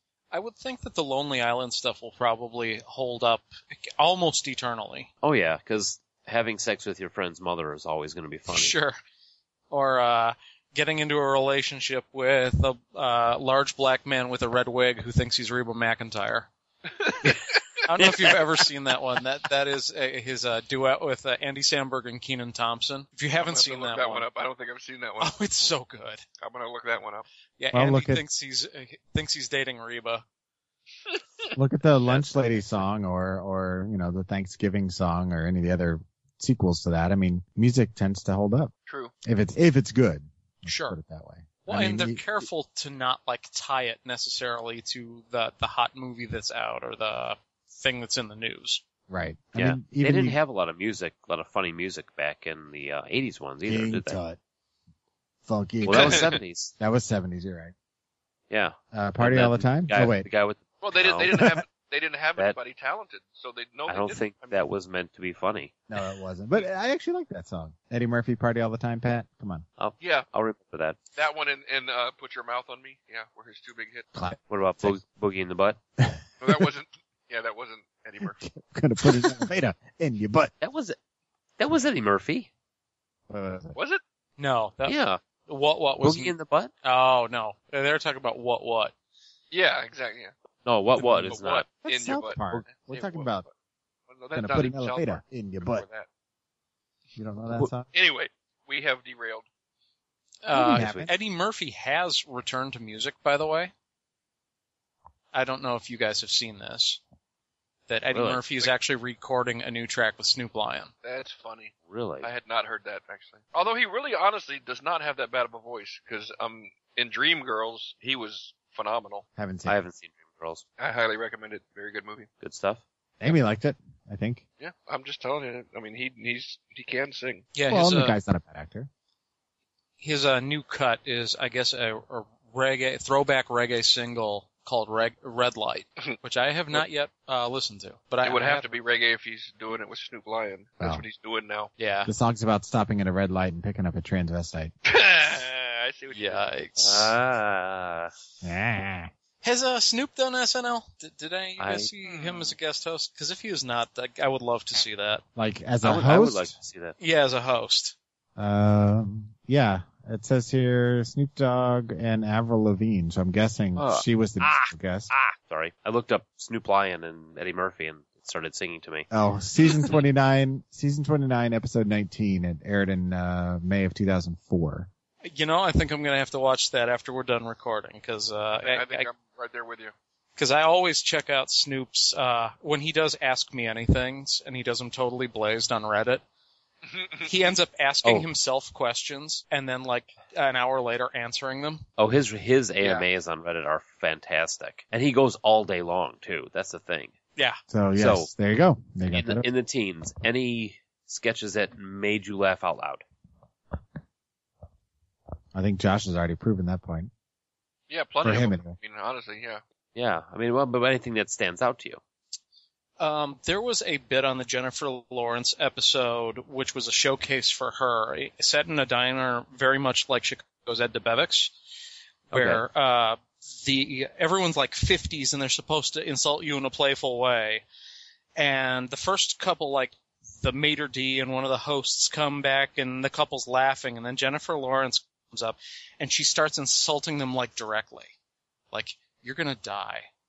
I would think that the Lonely Island stuff will probably hold up almost eternally. Oh yeah, because having sex with your friend's mother is always going to be funny. Sure. Or uh, getting into a relationship with a uh, large black man with a red wig who thinks he's Reba McIntyre. I don't know if you've ever seen that one. That that is uh his uh, duet with uh, Andy Samberg and Keenan Thompson. If you I'm gonna have haven't to seen look that, that one, up. I don't think I've seen that one. oh, it's so good. I'm gonna look that one up. Yeah, Well, Andy look at- thinks he's uh, thinks he's dating Reba. Look at the Lunch Lady song or, or, you know, the Thanksgiving song or any of the other sequels to that. I mean, music tends to hold up True. if it's, if it's good. Let's Sure. Put it that way. Well, I mean, and they're you- careful to not like tie it necessarily to the the hot movie that's out or the thing that's in the news. Right. I Yeah, mean, they even didn't you- have a lot of music, a lot of funny music back in the uh, '80s ones either, Ain't did they? tut. Funky. Well, that tut. was '70s. That was 70s. You're right. Yeah. Uh, party And all the then time. Guy, Oh wait, The guy with Well, they didn't. They No. didn't have. They didn't have That- anybody talented, so they no. I they don't didn't. think I mean, that was meant to be funny. no, it wasn't. But I actually like that song. Eddie Murphy, party all the time. Pat, come on. Yeah, I'll remember that. that one in, in uh, "Put Your Mouth on Me." Yeah, were his two big hits. What about Bo- Boogie in the Butt? No, that wasn't. yeah, that wasn't Eddie Murphy. gonna put his beta in your butt. That was that was Eddie Murphy. What was it? Was it? No, that, yeah, What what was? Boogie in the Butt. oh no, they're talking about what what. Yeah, exactly. Yeah. No, what what? It's But not. what? That's In your South butt. Park. We're Yeah, talking what- about what- well, no, that's gonna not put in an South elevator Park. in your Before butt. that. You don't know that Well, song? Anyway, we have derailed. Oh, Uh, Yes, we- Eddie Murphy has returned to music, by the way. I don't know if you guys have seen this. That Eddie Really? Murphy is actually recording a new track with Snoop Lion. That's funny. Really? I had not heard that actually. Although he really, honestly, does not have that bad of a voice because um, in Dreamgirls he was phenomenal. Haven't seen. I it. haven't seen Dreamgirls. I highly recommend it. Very good movie. Good stuff. Amy liked it, I think. Yeah, I'm just telling you. I mean, he he's he can sing. Yeah, well, his, the uh, guy's not a bad actor. his uh, new cut is, I guess, a, a reggae throwback reggae single called Reg, "Red Light," which I have not yet uh, listened to. But I it would I have to be reggae if he's doing it with Snoop Lion. That's Wow. what he's doing now. Yeah. The song's about stopping at a red light and picking up a transvestite. I see what you did. Yikes. Ah, Ah. Uh, Has uh, Snoop done SNL? Did, did any of you guys I- see him Hmm. as a guest host? Because if he is not, I, I would love to see that. Like as a I would, host. I would like to see that. Yeah, as a host. Um, yeah, it says here Snoop Dogg and Avril Lavigne. So I'm guessing Uh, she was the ah, musical guest. Ah, sorry. I looked up Snoop Lion and Eddie Murphy and it started singing to me. Oh, season 29, season 29, episode 19. It aired in uh, May of 2004. You know, I think I'm gonna have to watch that after we're done recording because I, uh, think I, am right there with you. because I, always check out Snoop's uh, when he does ask me anything and he does them totally blazed on Reddit. He ends up asking Oh. himself questions and then like an hour later answering them. Oh, his his Yeah. AMAs on Reddit are fantastic, and he goes all day long too. That's the thing. So yes, So- there you go. They got In that the, up. in the teens, any sketches that made you laugh out loud. I think Josh has already proven that point. Yeah, plenty For of him, them. anyway. I mean, honestly, yeah. Yeah, I mean, well, but anything that stands out to you. Um, there was a bit on the Jennifer Lawrence episode, which was a showcase for her, eh, set in a diner very much like Chicago's Ed DeBevick's, where uh, the everyone's like 50s and they're supposed to insult you in a playful way. And the first couple, like the maitre d and one of the hosts, come back and the couple's laughing, and then Jennifer Lawrence comes up and she starts insulting them like directly, like you're gonna die